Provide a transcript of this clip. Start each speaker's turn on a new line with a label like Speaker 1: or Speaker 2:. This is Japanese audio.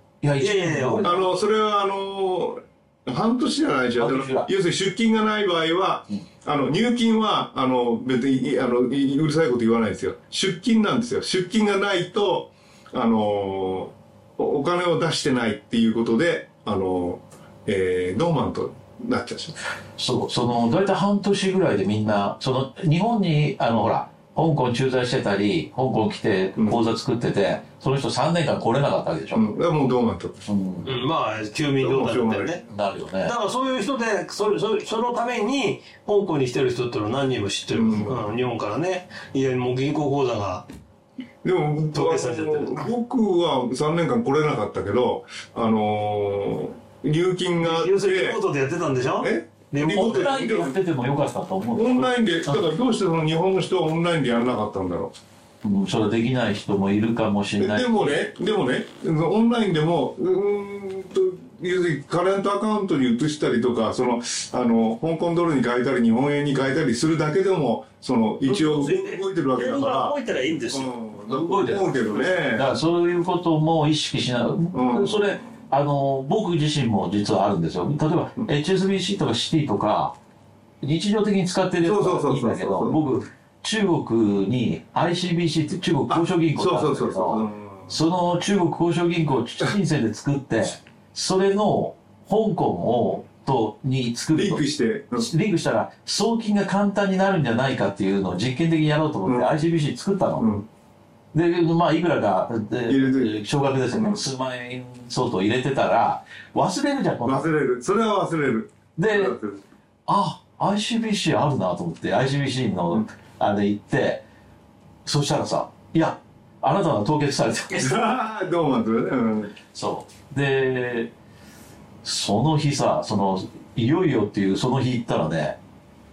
Speaker 1: や、
Speaker 2: いやいやいや
Speaker 1: 一応
Speaker 3: あの、それはあの、半年じゃないじゃん。
Speaker 1: 半
Speaker 3: 要
Speaker 1: 年だ
Speaker 3: するに出金がない場合は、あの、入金は、あの、別に、いあの、いうるさいこと言わないですよ。出金なんですよ。出金がないと、あの、おお金を出してないっていうことで、あの、えー、ドーマンとなっちゃうし。
Speaker 1: そう、その、大体半年ぐらいでみんな、その、日本に、あの、ほら、香港駐在してたり、香港来て
Speaker 3: うん
Speaker 1: 口座作ってて、その人3年間来れなかったわけでしょ。
Speaker 3: うん。だからもうドーマンと。
Speaker 1: うん
Speaker 2: うんまあ、休眠状態だったよね。
Speaker 1: なるよね
Speaker 2: だ。からそういう人で、それそれそのために、香港に来てる人っていうのは何人も知ってる。
Speaker 3: うん
Speaker 2: うん日本からね。いや、もう銀行口座が。
Speaker 3: でも、僕
Speaker 2: 凍結されちゃってる
Speaker 3: あの僕は3年間来れなかったけど、あの入金があって
Speaker 2: 要するにリモートでやってたんでしょ
Speaker 3: え
Speaker 2: リモー
Speaker 1: オ
Speaker 2: ト
Speaker 1: ン
Speaker 2: で
Speaker 1: ラインでやっててもよかったと思う。
Speaker 3: オンラインで、だからどうしてその日本の人はオンラインでやらなかったんだろ
Speaker 1: うん、それできない人もいるかもし
Speaker 3: う。
Speaker 1: れ
Speaker 3: で
Speaker 1: ない。
Speaker 3: でもね、でもね、オンラインでも、うーんと、要するにカレントアカウントに移したりとか、その、あの、香港ドルに変えたり、日本円に変えたりするだけでも、その、一応動いてるわけだか
Speaker 2: 動いたらいいんで
Speaker 3: ら。
Speaker 2: すよ。
Speaker 3: うん、
Speaker 1: 動いてる
Speaker 3: 思うけどね。
Speaker 1: だからそういうことも意識しな
Speaker 3: うん
Speaker 1: それあの僕自身も実はあるんですよ例えば HSBC とかシティとか日常的に使ってるやつ
Speaker 3: そ
Speaker 1: は
Speaker 3: う
Speaker 1: いいん
Speaker 3: そうそうそう
Speaker 1: だけど僕中国に ICBC って中国交渉銀行
Speaker 3: そう
Speaker 1: があ
Speaker 3: そ
Speaker 1: るんだけ
Speaker 3: うそうそう。う
Speaker 1: ど
Speaker 3: ん
Speaker 1: その中国交渉銀行を深センで作ってそれの香港をとに作る
Speaker 3: リン
Speaker 1: と
Speaker 3: クして、うん
Speaker 1: リンクしたら送金が簡単になるんじゃないかっていうのを実験的にやろうと思って
Speaker 3: うん
Speaker 1: ICBC 作ったの、
Speaker 3: うん
Speaker 1: で、まあ、いくらか、
Speaker 3: 入れ
Speaker 1: で、少額ですよね。数万円相当入れてたら、忘れるじゃん、この
Speaker 3: 忘れる。それは忘れる。
Speaker 1: で、
Speaker 3: 忘れる
Speaker 1: あ、ICBC あるなと思って、ICBC の、あれ行って、そしたらさ、いや、あなたは凍結されてる
Speaker 3: あーどうもそれね。うん
Speaker 1: そう。で、その日さ、その、いよいよっていうその日行ったらね、